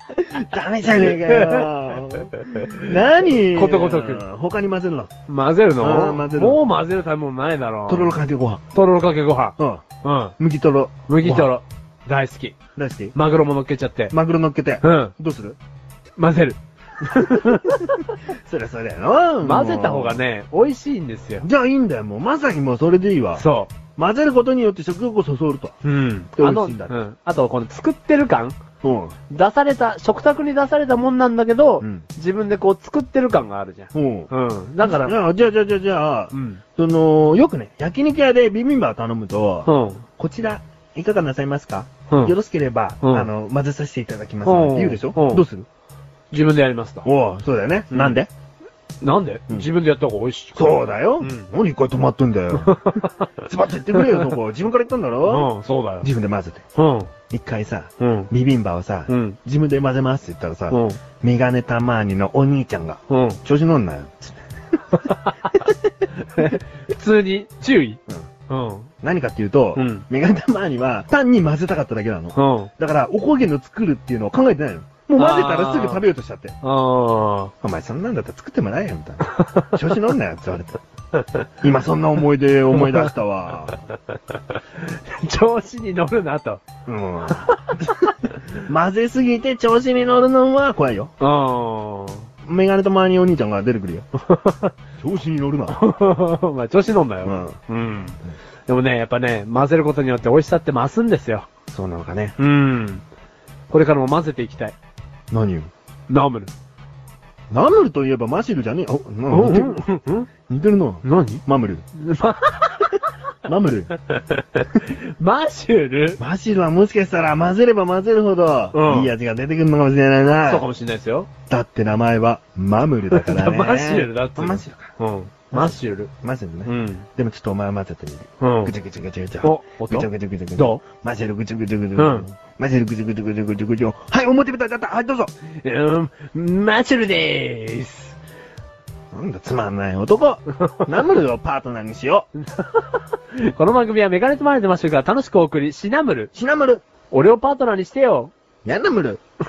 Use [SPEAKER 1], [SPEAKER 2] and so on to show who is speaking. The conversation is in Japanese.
[SPEAKER 1] ダメじゃねえかよ。何
[SPEAKER 2] ことごとく。
[SPEAKER 1] 他に混ぜるの。
[SPEAKER 2] 混ぜる
[SPEAKER 1] う
[SPEAKER 2] の
[SPEAKER 1] ん混ぜる
[SPEAKER 2] もう混ぜる食べ物ないだろう。
[SPEAKER 1] とろろかけご飯。
[SPEAKER 2] とろろかけご飯。
[SPEAKER 1] うん。
[SPEAKER 2] うん。
[SPEAKER 1] 麦とろ。
[SPEAKER 2] 麦とろ。大好き。
[SPEAKER 1] ご飯。大好き。
[SPEAKER 2] マグロも乗っけちゃって。
[SPEAKER 1] マグロ乗っけて。
[SPEAKER 2] うん。
[SPEAKER 1] どうする
[SPEAKER 2] 混ぜる。
[SPEAKER 1] そりゃそうだよな。
[SPEAKER 2] 混ぜた方がね、美味しいんですよ。
[SPEAKER 1] じゃあいいんだよ、もう。まさにもうそれでいいわ。
[SPEAKER 2] そ
[SPEAKER 1] 混ぜることによって食欲をそそると。
[SPEAKER 2] うん。
[SPEAKER 1] 美
[SPEAKER 2] あ
[SPEAKER 1] 味
[SPEAKER 2] の、
[SPEAKER 1] し
[SPEAKER 2] う
[SPEAKER 1] いんだ
[SPEAKER 2] ん。あと、この作ってる感
[SPEAKER 1] うん。
[SPEAKER 2] 出された、食卓に出されたもんなんだけど、
[SPEAKER 1] うん
[SPEAKER 2] 自分でこう作ってる感があるじゃん。
[SPEAKER 1] うん。
[SPEAKER 2] うん。だから、
[SPEAKER 1] あじゃあじゃあじゃあじゃあ、
[SPEAKER 2] うん。
[SPEAKER 1] その、よくね、焼肉屋でビビンバを頼むと、
[SPEAKER 2] うん。
[SPEAKER 1] こちら、いかがなさいますか、
[SPEAKER 2] うん
[SPEAKER 1] よろしければ、
[SPEAKER 2] うん
[SPEAKER 1] あの、混ぜさせていただきますので、
[SPEAKER 2] うん
[SPEAKER 1] 言うでしょ、
[SPEAKER 2] うん
[SPEAKER 1] どうする
[SPEAKER 2] 自分でやりますと。
[SPEAKER 1] おうそうだよね。
[SPEAKER 2] うん
[SPEAKER 1] なんで
[SPEAKER 2] なんで、
[SPEAKER 1] うん
[SPEAKER 2] 自分でやった方が美味しい。
[SPEAKER 1] そうだよ。
[SPEAKER 2] うん。
[SPEAKER 1] 何一回止まってんだ よ。ズバッと言ってくれよ、そこ。自分から言ったんだろ、
[SPEAKER 2] うん、そうだよ。
[SPEAKER 1] 自分で混ぜて。
[SPEAKER 2] うん。
[SPEAKER 1] 一回さ、
[SPEAKER 2] うん。
[SPEAKER 1] ビビンバをさ、
[SPEAKER 2] うん。
[SPEAKER 1] 自分で混ぜますって言ったらさ、
[SPEAKER 2] うん。
[SPEAKER 1] メガネたまーにのお兄ちゃんが、
[SPEAKER 2] うん。
[SPEAKER 1] 調子乗んなよ。
[SPEAKER 2] 普通に、注意。うん。うん。
[SPEAKER 1] 何かっていうと、
[SPEAKER 2] うん
[SPEAKER 1] メガネたまーには単に混ぜたかっただけなの。
[SPEAKER 2] うん。
[SPEAKER 1] だから、おこげの作るっていうのを考えてないの。もう混ぜたらすぐ食べようとしちゃって。
[SPEAKER 2] あ
[SPEAKER 1] お前そんなんだったら作ってもらえよ、みたいな。 調子乗んなよって言われて。今そんな思い出思い出したわ。
[SPEAKER 2] あ。調子に乗るなと。
[SPEAKER 1] うん。 混ぜすぎて調子に乗るのは怖いよ。
[SPEAKER 2] う
[SPEAKER 1] メガネと周りにお兄ちゃんが出てくるよ。 調子に乗るな。
[SPEAKER 2] ん。まあ、調子乗んだよ。うん。でもね、やっぱね、混ぜることによって美味しさって増すんですよ。
[SPEAKER 1] そうなのかね。
[SPEAKER 2] うん。これからも混ぜていきたい。
[SPEAKER 1] 何を
[SPEAKER 2] ナムル。
[SPEAKER 1] ナムルといえばマシルじゃねえ。お、な
[SPEAKER 2] うん
[SPEAKER 1] 似てる。
[SPEAKER 2] んうん
[SPEAKER 1] 似てるな。
[SPEAKER 2] 何
[SPEAKER 1] マムル。
[SPEAKER 2] ま
[SPEAKER 1] マム ル。
[SPEAKER 2] マシュル
[SPEAKER 1] マシルはもしかしたら混ぜれば混ぜるほど、
[SPEAKER 2] うん
[SPEAKER 1] いい味が出てくるのかもしれないな。
[SPEAKER 2] そうかもしれないですよ。
[SPEAKER 1] だって名前はマムルだからね。
[SPEAKER 2] マシュルだって。
[SPEAKER 1] マシルか。
[SPEAKER 2] うん。マシュル。
[SPEAKER 1] マシルね。
[SPEAKER 2] うん。
[SPEAKER 1] でもちょっとお前混ぜてみる。
[SPEAKER 2] うん
[SPEAKER 1] ぐ。ちゃぐちゃぐちゃぐちゃ。
[SPEAKER 2] お、
[SPEAKER 1] ぐちゃ
[SPEAKER 2] 音
[SPEAKER 1] ぐちゃぐちゃぐちゃ。
[SPEAKER 2] ど
[SPEAKER 1] うマシルぐちゃぐちゃぐちゃぐち
[SPEAKER 2] う
[SPEAKER 1] ゃ
[SPEAKER 2] ん。
[SPEAKER 1] マシルぐちゃぐちゃぐちゃぐちゃぐちゃ。はい、表舞台だった。はい、どうぞ。
[SPEAKER 2] ううん、マシュルでーす。
[SPEAKER 1] なんだ、つまんない 男。ナムルをパートナーにしよう。
[SPEAKER 2] この番組はメガネとマネてましたが楽しくお送り、シナムル。
[SPEAKER 1] シナムル。
[SPEAKER 2] 俺をパートナーにしてよ。
[SPEAKER 1] ヤナムル。